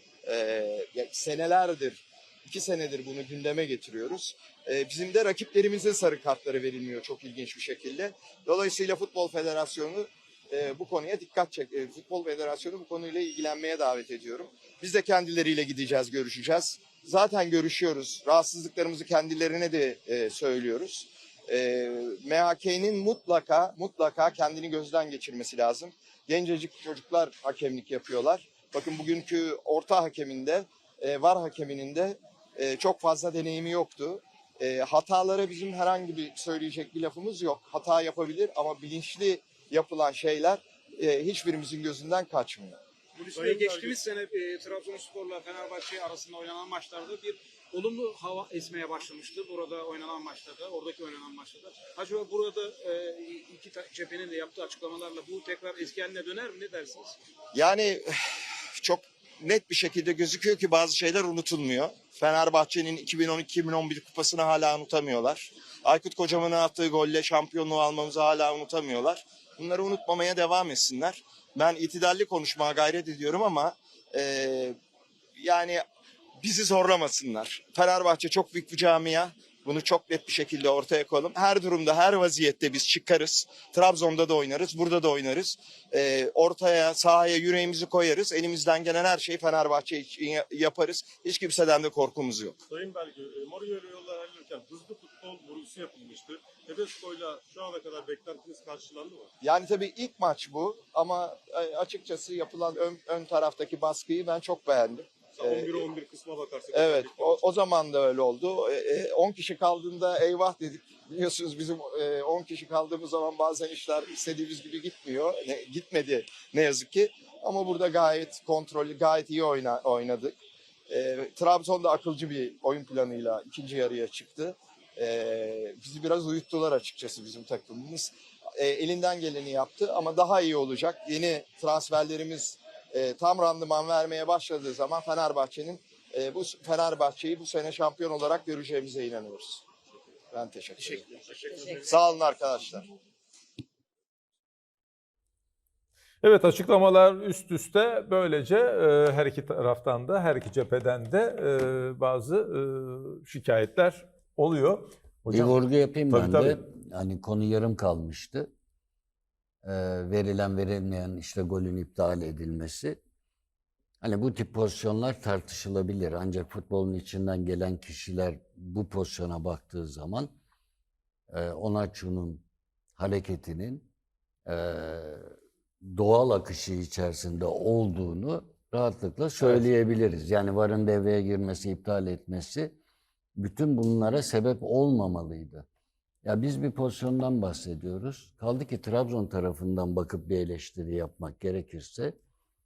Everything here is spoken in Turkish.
e, senelerdir, iki senedir bunu gündeme getiriyoruz. E, bizim de rakiplerimizin sarı kartları verilmiyor çok ilginç bir şekilde. Dolayısıyla Futbol Federasyonu e, bu konuya dikkat çek. e, Futbol Federasyonu bu konuyla ilgilenmeye davet ediyorum. Biz de kendileriyle gideceğiz, görüşeceğiz. Zaten görüşüyoruz. Rahatsızlıklarımızı kendilerine de e, söylüyoruz. E, MHK'nin mutlaka mutlaka kendini gözden geçirmesi lazım. Gencecik çocuklar hakemlik yapıyorlar. Bakın bugünkü orta hakeminde, e, var hakeminin de e, çok fazla deneyimi yoktu. E, hatalara bizim herhangi bir söyleyecek bir lafımız yok. Hata yapabilir ama bilinçli yapılan şeyler e, hiçbirimizin gözünden kaçmıyor. Bey geçtiğimiz sene e, Trabzonspor'la Fenerbahçe arasında oynanan maçlarda bir olumlu hava esmeye başlamıştı. Burada oynanan maçlarda, oradaki oynanan maçlarda. Acaba burada e, iki cephenin de yaptığı açıklamalarla bu tekrar eski haline döner mi? Ne dersiniz? Yani çok net bir şekilde gözüküyor ki bazı şeyler unutulmuyor. Fenerbahçe'nin 2012-2011 kupasını hala unutamıyorlar. Aykut Kocaman'ın attığı golle şampiyonluğu almamızı hala unutamıyorlar. Bunları unutmamaya devam etsinler. Ben itidalli konuşmaya gayret ediyorum ama eee, yani bizi zorlamasınlar. Fenerbahçe çok büyük bir camia. Bunu çok net bir şekilde ortaya koyalım. Her durumda, her vaziyette biz çıkarız. Trabzon'da da oynarız, burada da oynarız. Ee, ortaya, sahaya yüreğimizi koyarız. Elimizden gelen her şeyi Fenerbahçe için ya- yaparız. Hiç kimseden de korkumuz yok. Sayın Belgü, e, Mourinho'yla yollar ayrılırken hızlı futbol vurgusu yapılmıştı. Tedesco'yla şu ana kadar beklentiniz karşılandı mı? Yani tabii ilk maç bu ama e, açıkçası yapılan ön, ön taraftaki baskıyı ben çok beğendim. Mesela Ee, 11'e 11 kısma bakarsak. Evet, o, o zaman da öyle oldu. E, e, 10 kişi kaldığında eyvah dedik. Biliyorsunuz bizim e, 10 kişi kaldığımız zaman bazen işler istediğimiz gibi gitmiyor. Ne, gitmedi ne yazık ki. Ama burada gayet kontrollü, gayet iyi oyna, oynadık. E, Trabzon da akılcı bir oyun planıyla ikinci yarıya çıktı. E, bizi biraz uyuttular açıkçası bizim takımımız. E, elinden geleni yaptı ama daha iyi olacak. Yeni transferlerimiz e, tam randıman vermeye başladığı zaman Fenerbahçe'nin e, bu Fenerbahçe'yi bu sene şampiyon olarak göreceğimize inanıyoruz. Ben teşekkür ederim. Sağ olun arkadaşlar. Evet açıklamalar üst üste böylece e, her iki taraftan da her iki cepheden de e, bazı e, şikayetler oluyor. bir vurgu yapayım Tabii, ben de. tabii. Hani konu yarım kalmıştı. Ee, verilen verilmeyen işte golün iptal edilmesi. Hani bu tip pozisyonlar tartışılabilir. Ancak futbolun içinden gelen kişiler bu pozisyona baktığı zaman e, Onaçu'nun hareketinin e, doğal akışı içerisinde olduğunu rahatlıkla söyleyebiliriz. Yani VAR'ın devreye girmesi, iptal etmesi bütün bunlara sebep olmamalıydı. Ya biz bir pozisyondan bahsediyoruz. Kaldı ki Trabzon tarafından bakıp bir eleştiri yapmak gerekirse